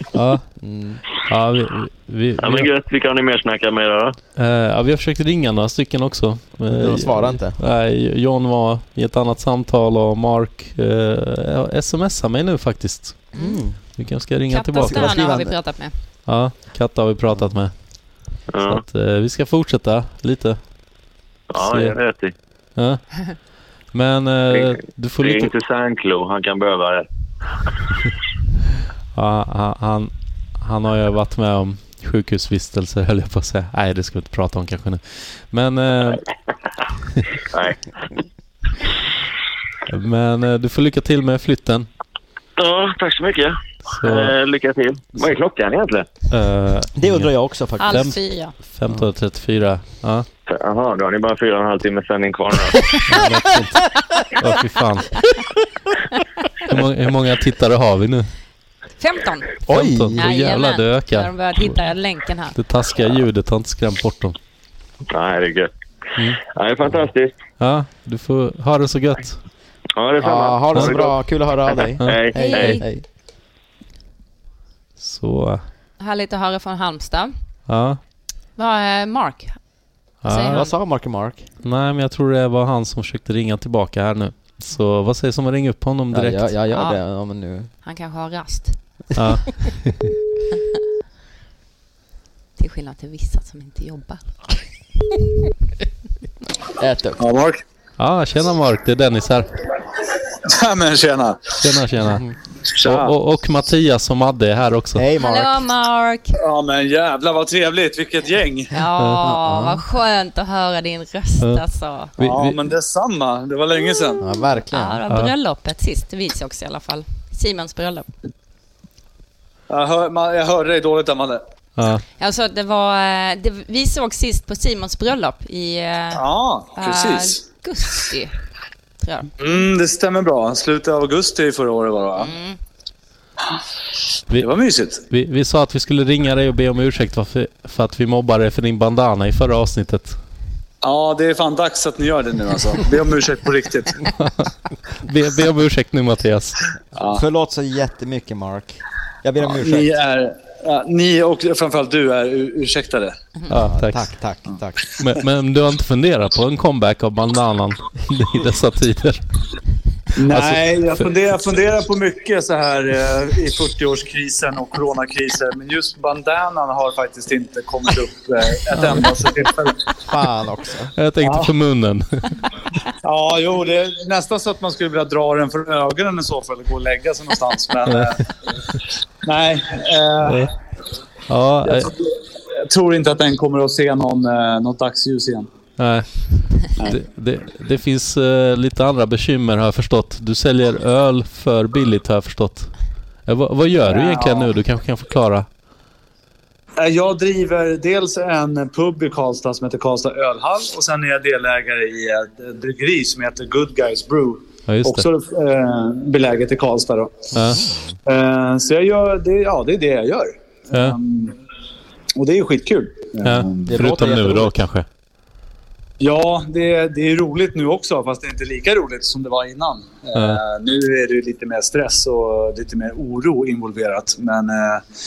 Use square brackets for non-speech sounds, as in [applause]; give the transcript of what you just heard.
Ja, Mm. ja, vi, vi, Ja, vi, men vi, gött, vilka har ni mer snackat med då? eh, ja, vi har försökt ringa några stycken också. Men- De svarar inte. Nej, John var i ett annat samtal och Mark eh, smsar mig nu faktiskt. Mm. Vi kanske ska ringa tillbaka. Kattastjärna har vi pratat med. Ja, Katta har vi pratat med. Så Ja, att, eh, vi ska fortsätta lite. ja det är rätt i. Ja. Men eh, du får Det är lite... inte Sanklo, han kan behöva det. Ja, han, han, han har ju varit med om sjukhusvistelser höll jag på att säga. Nej, det ska vi inte prata om kanske nu. Men, eh, Nej. men eh, du får lycka till med flytten. Ja, tack så mycket. Så, Eh, lycka till. Vad är klockan egentligen? eh, Det undrar jag också faktiskt. Vem- Halv fyra. 15.34. Ja, Jaha, då har ni bara fyra och en halv timme sändning kvar [laughs] nu. ja, något sånt. Ja, fy fan. Hur många, hur många tittare har vi nu? 15. 15. Då jävlar, Jajamän. det När de ökar. började hitta länken här. Det taskiga ljudet har inte skrämt bort dem. Nej, det är gött. Mm. Ja, det är fantastiskt. Ja, du får ha det så gött. Ja, det är samma. Ja, ha det så gott. bra. Kul att höra av dig. Hej. Hej. Hej. Hej. Så, Härligt att höra från Halmstad. ja. Vad är Mark? Säger ja. han. Vad sa Marky Mark? Nej, men jag tror det var han som försökte ringa tillbaka här nu. Så vad sägs om att ringa upp honom Ja, direkt? jag, jag Ja. gör det. Ja, men nu. Han kanske har rast. Ja. [laughs] Till skillnad till vissa som inte jobbar. [laughs] Ät upp. Ja, Mark. ja, tjena Mark, det är Dennis här. Ja, men tjena. Tjena, tjena. Tja. Och, och, och Mattias som hade är här också. Mm. Hej Mark. Hallå Mark! Ja, men jävlar vad trevligt. Vilket gäng. Ja, vad skönt att höra din röst Ja. alltså. Vi, Ja, vi, men detsamma. Det var länge sedan. Ja, verkligen. Ja, det var bröllopet sist. Vi sågs i alla fall. Simons bröllop. Jag, hör, man, jag hörde dig dåligt, Amanda. ja, Alltså, det var, eh, det, vi sågs sist på Simons bröllop i eh, Ja, precis. augusti. Tror jag. Mm, det stämmer bra. Slutet av augusti förra året var det, va? Mm. Vi- Det var mysigt. vi, vi sa att vi skulle ringa dig och be om ursäkt för, för att vi mobbade dig för din bandana i förra avsnittet. Ja, det är fan dags att ni gör det nu alltså. Be om ursäkt på riktigt. Be, be om ursäkt nu Mattias. Förlåt så jättemycket Mark. Jag ber om Ni ursäkt. är... Ja, ni och framförallt du är u- ursäktade. Ja, tack. Mm. Tack, tack, tack. Men, men du har inte funderat på en comeback av bandanan i dessa tider? Alltså, Nej, jag funderar, jag funderar på mycket så här eh, i 40-årskrisen och coronakrisen. Men just bandanan har faktiskt inte kommit upp eh, ett endaste tillfälle. Fan också. Jag tänkte för munnen. Ja, jo, det är nästan så att man skulle vilja dra den för ögonen i så fall och gå och lägga sig någonstans. Men eh, nej, eh, Ja, eh, jag tror inte att den kommer att se någon, eh, något dagsljus igen. nej. Det, det, det finns eh, lite andra bekymmer har jag förstått. Du säljer öl för billigt har jag förstått. Eh, vad, vad gör du egentligen nu? Du kanske kan förklara? Eh, Jag driver dels en pub i Karlstad som heter Karlstad Ölhall och sen är jag delägare i ett bryggeri som heter Good Guys Brew. Ja, just det. Också eh, beläget i Karlstad. Då. Ja, Eh, så jag gör, det, ja, det är det jag gör. ja, Mm. Och det är ju skitkul. Eh, ja. Förutom nu då jätteroligt. kanske. Ja, det, det är roligt nu också, fast det är inte lika roligt som det var innan. Ja. Eh, nu är det ju lite mer stress och lite mer oro involverat. Men eh,